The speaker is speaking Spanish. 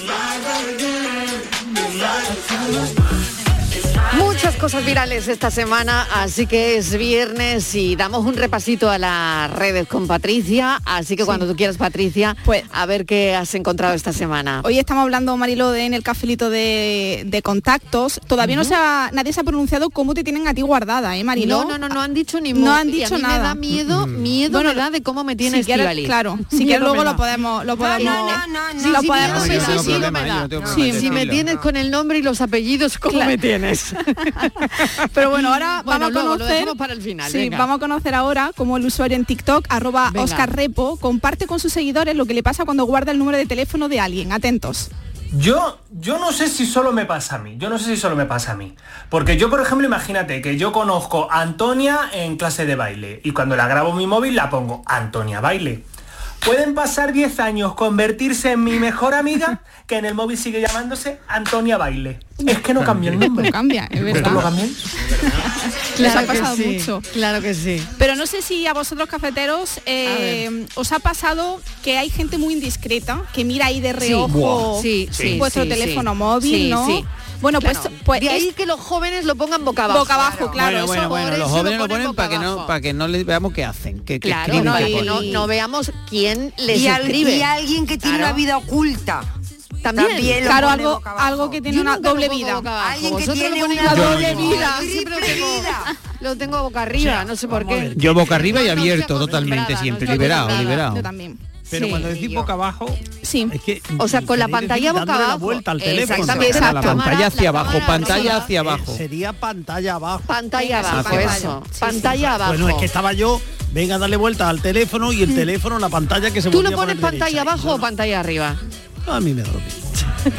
Muchas cosas virales esta semana, así que es viernes y damos un repasito a las redes con Patricia, así que cuando tú quieras Patricia, pues a ver qué has encontrado esta semana. Hoy estamos hablando, Marilo, de, en el cafelito de, de contactos. Todavía no se ha- nadie se ha pronunciado cómo te tienen a ti guardada, ¿eh, Marilo? No, no, no, no han dicho ni No mu- han y a dicho mí nada. Me da miedo, Mm. miedo Bueno, me da de cómo me si tiene quieres, Estíbaliz. claro, si quieres Miedo luego me lo da. podemos- lo podemos- Sí, lo sí, podemos- miedo No, yo no tengo me da, sí, ¿eh? sí, problema, me yo no da. tengo Sí, problema, Si me tranquilo. tienes con el nombre y los apellidos, ¿cómo Claro. me tienes? Pero bueno, ahora Bueno, vamos a luego, lo conocer. dejamos para el final, Sí, venga. vamos a conocer ahora cómo el usuario en TikTok, arroba Venga. Oscar Repo, comparte con sus seguidores lo que le pasa cuando guarda el número de teléfono de alguien. Atentos. Yo, yo no sé si solo me pasa a mí, yo no sé si solo me pasa a mí. Porque yo, por ejemplo, imagínate que yo conozco a Antonia en clase de baile y cuando la grabo en mi móvil la pongo Antonia baile. Pueden pasar 10 años, convertirse en mi mejor amiga, que en el móvil sigue llamándose Antonia Baile. Es que no cambia el nombre. No cambia, es ¿Esto verdad. lo cambian? Les ha que pasado sí, mucho. Claro que sí. Pero no sé si a vosotros cafeteros eh, os ha pasado que hay gente muy indiscreta que mira ahí de Sí. reojo Buah. Sí, sí, vuestro sí, teléfono sí. móvil, Sí, ¿no? sí. Bueno, Claro. pues, pues De ahí es- que los jóvenes lo pongan boca abajo. Boca abajo, bueno, bueno, bueno, los jóvenes lo ponen para que no para que no les veamos qué hacen, que, que Claro, escriben, no, qué y ponen. no, no veamos quién les Y al- escribe. y alguien que tiene una vida oculta. También. También lo claro, pone algo, boca algo que tiene Yo una nunca lo doble pongo vida. boca abajo. Alguien que Vosotros lo tiene ponéis una boca doble abajo. vida. Yo siempre lo tengo- Lo tengo boca arriba, no sé por qué. Yo boca arriba y abierto totalmente siempre, liberado, liberado. también. Pero Sí, cuando decís boca abajo, sí. es que O sea, con la pantalla boca dándole la abajo. vuelta al Exactamente. teléfono. Exactamente. La pantalla hacia abajo, pantalla cámara. hacia abajo. Eh, Sería pantalla abajo. Pantalla Venga, abajo, hacia eso. abajo. pantalla abajo. Mm. Bueno, es que estaba yo, venga a darle vuelta al teléfono y el teléfono, la pantalla que se ¿Tú volvía lo a pones poner pantalla derecha. abajo o pantalla arriba? No, a mí me da lo